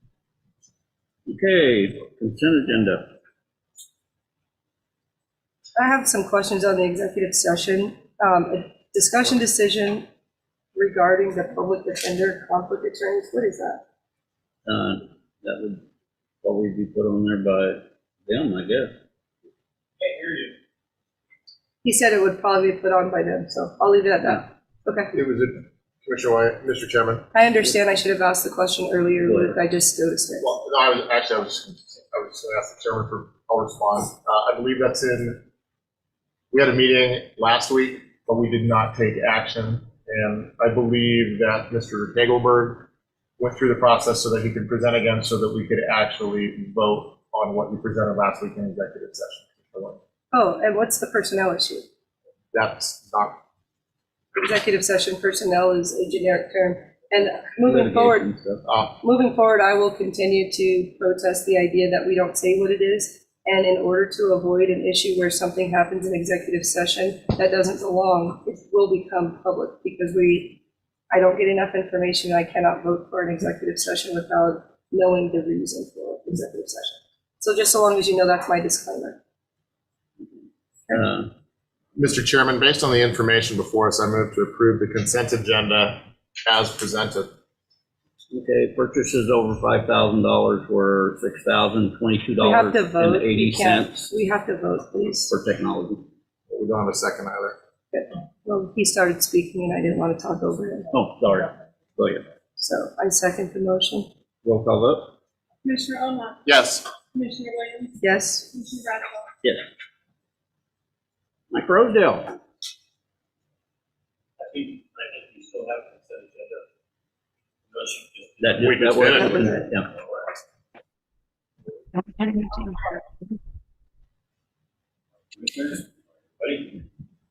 Okay, consent agenda. I have some questions on the executive session. Um, a Discussion decision regarding the public defender conflict attorneys, what is that? Uh, That would probably be put on there by them, I guess. He said it would probably be put on by them, so I'll leave it at that. Okay, It was a, Commissioner Wyatt, Mr. Chairman. I understand I should have asked the question earlier, Luke, I just noticed it. Well, no, I was, actually, I was, just- I was just gonna ask the chairman for, I'll respond. Uh, I believe that's in, we had a meeting last week, but we did not take action. And I believe that Mr. Dagelberg went through the process so that he could present again, so that we could actually vote on what we presented last week in executive session. Oh, and what's the personnel issue? That's not Executive session personnel is a generic term. And moving forward, Litigation stuff. Uh, moving forward, I will continue to protest the idea that we don't say what it is. And in order to avoid an issue where something happens in executive session that doesn't belong, it will become public because we, I don't get enough information. I cannot vote for an executive session without knowing the reason for executive session. So just so long as you know, that's my disclaimer. Uh, Mr. Chairman, based on the information before us, I move to approve the consent agenda as presented. Okay, purchases over five thousand dollars were six thousand twenty-two We dollars have to vote. and We eighty can't- cents We have to vote, please. for technology. We don't have a second either. Well, he started speaking and I didn't want to talk over him, Oh, sorry. Go ahead. so I second the motion. Roll call vote? Commissioner Omar, Yes, Commissioner Williams, Yes? Commissioner Bradshaw. Mike Rosedale. I think, I think we still have consent agenda. Unless you just- We That, that just was, did it. That was it. yeah. Commissioners, buddy,